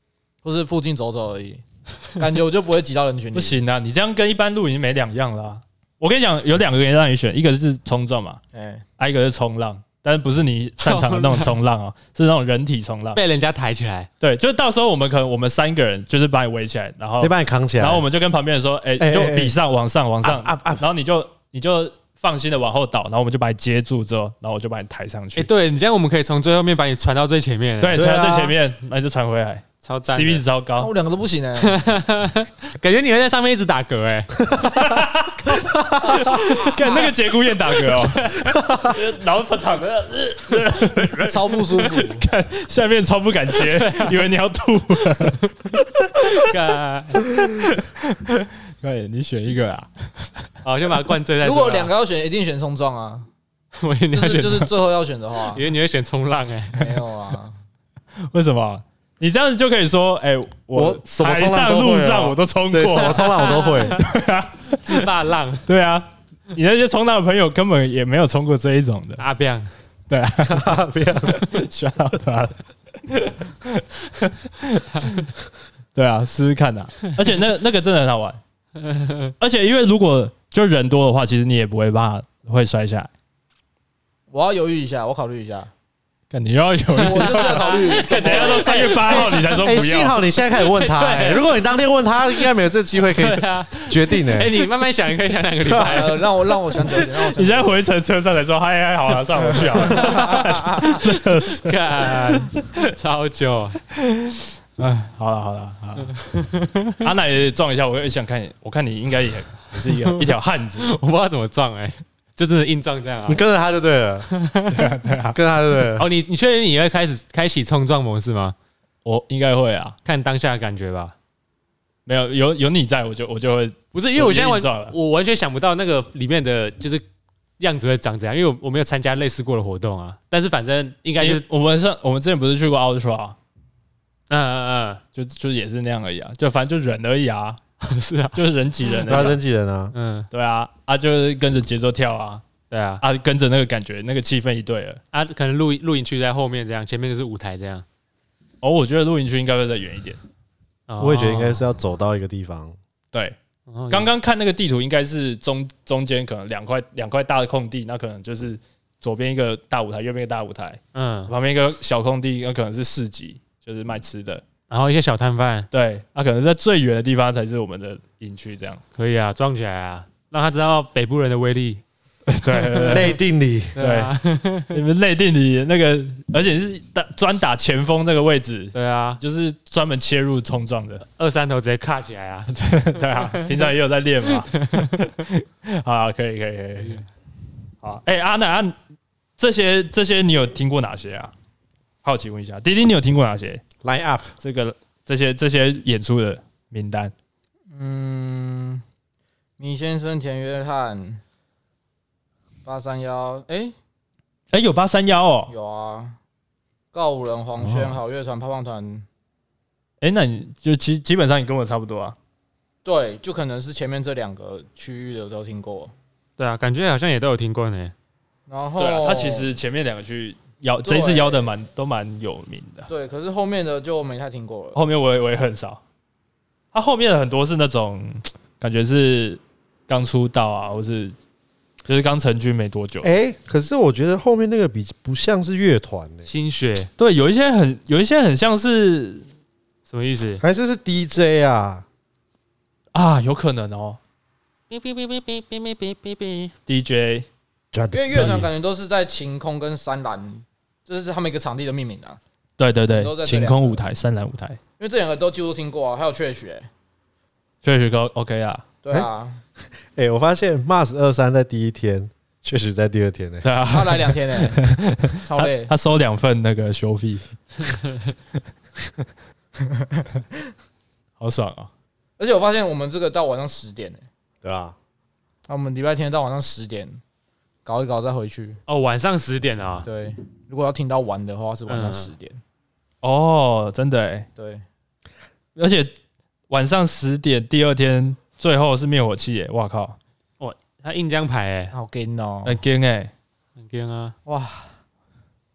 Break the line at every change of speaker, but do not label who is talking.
或是附近走走而 已，感觉我就不会挤到
嗯
人群里。
不，行啊，你这样跟一般露营没两样啦。我跟你讲，有两个可以让你选，一个是冲撞嘛，
哎，
啊，一个是冲浪，但是不是你擅长的那种冲浪 哦，是那种人体冲浪。
被人家抬起来，
对，就是到时候我们可能我们三个人就是把你围起来，然后
得 把你扛起来。
然后我们就跟旁边人说，哎，
哎
就
哎啊哎
比上往上往上
Up, up, up
然后你就你就放心的往后倒，然后我们就把你接住之后，然后我就把你抬上
哎，
去，
对你这样我们可以从最后面把你传到最前面，，
对，
对
传
啊
到最前面，然后就传回来
超赞的。
，CP 值超
那
高
我。两个都不行 哎，
感觉你会在上面一直打嗝 哎，
看那个节骨眼打嗝哦， 然后躺着
超不舒服。
下面超不敢 接，
啊
以为你要吐。
干
对，你选一个啊。
好，先把它灌醉再
如
说啊。
果两个要选，一定选冲撞啊，
我一定
就
要
是
选
就，是最后要选的话
以，为你会选冲浪哎，
没有啊，
为什么？你这样子就可以说，哎、我
我什么
海
冲
上
浪都会
路
啊
上我都冲
对什么
过，
冲浪我都会，
自霸浪
对啊。你那些冲浪的朋友根本也没有冲过这一种的，
阿彪，
对啊，不要笑他。对啊，试试看呐、而且那那个真的很好玩，而且因为如果就人多的话，其实你也不会怕会摔下来。
我要犹豫一下，我考虑一下，
看你又要有一，
我就是要考 虑。
看等一下到三月八 号你才说
哎，
不
幸
要，
好你现在开始问 他，哎如果你当天问他，应该没有这个机会可以
啊，
决定
哎，
哎。
你慢慢想，你可以想两个礼拜。
呃，让我让我想久一点，让我想久
你
一
现在
点。
回程车上才说嗨嗨好了、上我去啊。
干，超久，
哎，好了好了，好了阿奶也撞一下，我也想看你，我看你应该也也是一个一条汉子，
我不知道怎么撞哎、就真的硬撞这样啊
你。跟着他就对 了，
啊
跟着他就对了。
哦，你你确定你会开始开启冲撞模式吗？
我应该会啊，
看当下的感觉吧。
没有有有你在我就我就会，
不是，因为我现在
我已经硬撞了
完我完全想不到那个里面的就是样子会长怎样，因为我我没有参加类似过的活动啊。但是反正应该就是
因为我们上我们之前不是去过 Ultra，
哎
嗯嗯
就就也是那样而已啊，就反正就人而已啊，
嗯，是啊，
就是人挤人
不要
的，
人挤人啊！
嗯，
对啊啊，就是跟着节奏跳啊
对啊，
啊，跟着那个感觉那个气氛一对了。
啊，可能录录影区在后面这样，前面就是舞台这样。
哦，我觉得露营区应该会再远一点，
哦
我也觉得应该是要走到一个地方，
对，
哦
刚刚看那个地图，应该是中中间可能两块两块大的空地，那可能就是左边一个大舞台，右边一个大舞台，
嗯，
旁边一个小空地，那可能是市集，就是卖吃的。
然后一些小摊贩
对，那、可能在最远的地方才是我们的营区，这样。
可以啊，撞起来啊，让他知道北部人的威力。
对 对
内定里
对啊，
对，你们内定里 那个，而且是打专打前锋那个位置，
对啊，
就是专门切入冲撞 的。
二三头直接卡起来啊！
对啊，平常也有在练嘛。好啊，可以可以可以可以。好，哎、阿南，啊这些这些你有听过哪些啊？好奇问一下，迪迪，你有听过哪些？
line up
这个这些这些演出的名单？
嗯，米先生、田约翰、八三幺，哎，
哎、有八三幺哦。
有啊，告五人、黄轩、好乐团、胖胖团，
哎、那你就基基本上你跟我差不多啊。
对，就可能是前面这两个区域的都听过。
对啊，感觉好像也都有听过呢。
然后
对啊，他其实前面两个去邀，这一次邀的蛮都蛮有名的。
对，可是后面的就没太听过了。
后面我也我也很少。他后面的很多是那种感觉是刚出道啊，或是就是刚成军没多久。
哎、可是我觉得后面那个比不像是乐团呢，
心血
对，有一些很有一些很像是
什么意思？
还是是 DJ 啊？
啊，有可能哦
哔哔哔哔哔哔哔哔哔。
，DJ
因为乐团感觉都是在晴空跟山岚，这是他们一个场地的命名啊。
对对
都在
对，
这
晴
两
空
个
舞台、深蓝舞台，
因为这两个都几乎都听过啊，还有确实、欸，
确实高 OK 啊，
对啊，
哎、我发现 Mars 二三在第一天，确实在第二天呢、
对啊，
他来两天呢、 欸，超
他
累。
他收两份那个 修费，好爽啊！
而且我发现我们这个到晚上十点呢、
对啊吧？
那我们礼拜天到晚上十点搞一搞再回去。
哦，晚上十点啊，
对，如果要听到晚的话是晚上
嗯
十点。
哦，真的哎，
对，
而且晚上十点，第二天最后是灭火器耶！哇靠，
他硬江牌
好 g 哦、
很惊哎！
哎，很硬啊。
哇，